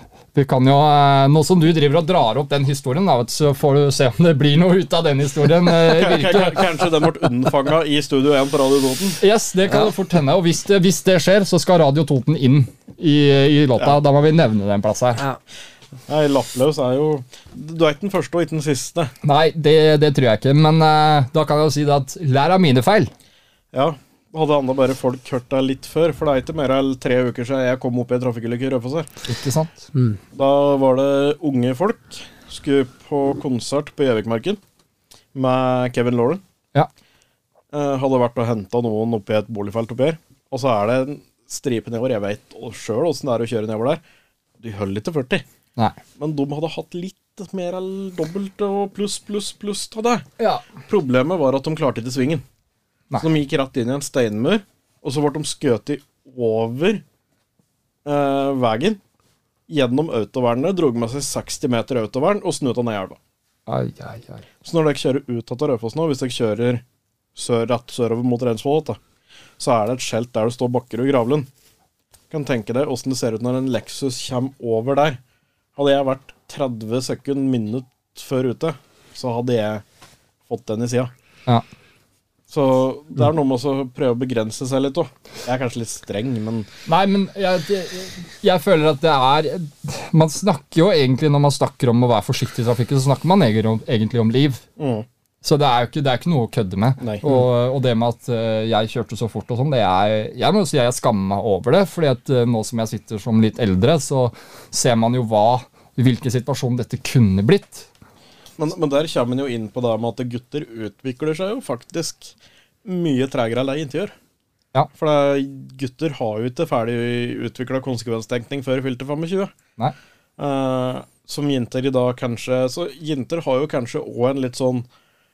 Vi kan jo, eh, Nå som du driver og drar opp den historien, da, vet, du, så får du se om det blir noe ut av den historien. eh, K- virker- k- Kanskje den ble unnfanga i Studio 1 på Radio Toten? Yes, det kan det fort hende. Og hvis det, hvis det skjer, så skal Radio Toten inn i, i låta. Da må vi nevne den plass her. Nei, Lappløs er jo Du er ikke den første og ikke den siste. Nei, det, det tror jeg ikke. Men eh, da kan jeg jo si det at lær av mine feil. Ja. Hadde enda bare folk hørt deg litt før, for det er ikke mer enn tre uker siden jeg kom opp i en trafikkulykke i Raufoss. her. Ikke sant? Da var det unge folk. Skulle på konsert på Gjøvikmarken med Kevin Lauren. Ja. Eh, hadde vært og henta noen oppi et boligfelt oppi her. Og så er det en stripe nedover. Jeg veit sjøl åssen det er å kjøre nedover der. De holder ikke 40. Nei. Men de hadde hatt litt mer enn dobbelt og pluss, pluss, pluss av det. Ja. Problemet var at de klarte ikke svingen. Nei. Så de gikk rett inn i en steinmur, og så ble de skutt i over eh, veien. Gjennom autovernet, drog med seg 60 meter autovern og snudde ned i elva. Ai, ai, ai. Så når dere kjører ut av Raufoss nå, hvis dere kjører sør, rett sørover mot Reinsvoll, da, så er det et skjelt der det står Bakkerud Gravlund. Kan tenke deg åssen det ser ut når en Lexus kommer over der. Hadde jeg vært 30 sekunder, minutt før ute, så hadde jeg fått den i sida. Ja. Så det er noe med å prøve å begrense seg litt òg. Jeg er kanskje litt streng, men Nei, men jeg, jeg, jeg føler at det er Man snakker jo egentlig når man snakker om å være forsiktig i trafikken, så snakker man egentlig om, egentlig om liv. mm, Så det er jo ikke, det er ikke noe å kødde med. Nei. Og, og det med at eh, jeg kjørte så fort og sånn, det er Jeg må jo si jeg skammer meg over det, fordi at eh, nå som jeg sitter som litt eldre, så ser man jo hva Hvilken situasjon dette kunne blitt. men, men der kommer en jo inn på det med at gutter utvikler seg jo faktisk mye tregere enn det jenter gjør. Ja. For det, er- gutter har jo ikke ferdig utvikla konsekvenstenkning før de fylte 25. Nei. Eh, som jenter i dag kanskje Så jenter har jo kanskje òg en litt sånn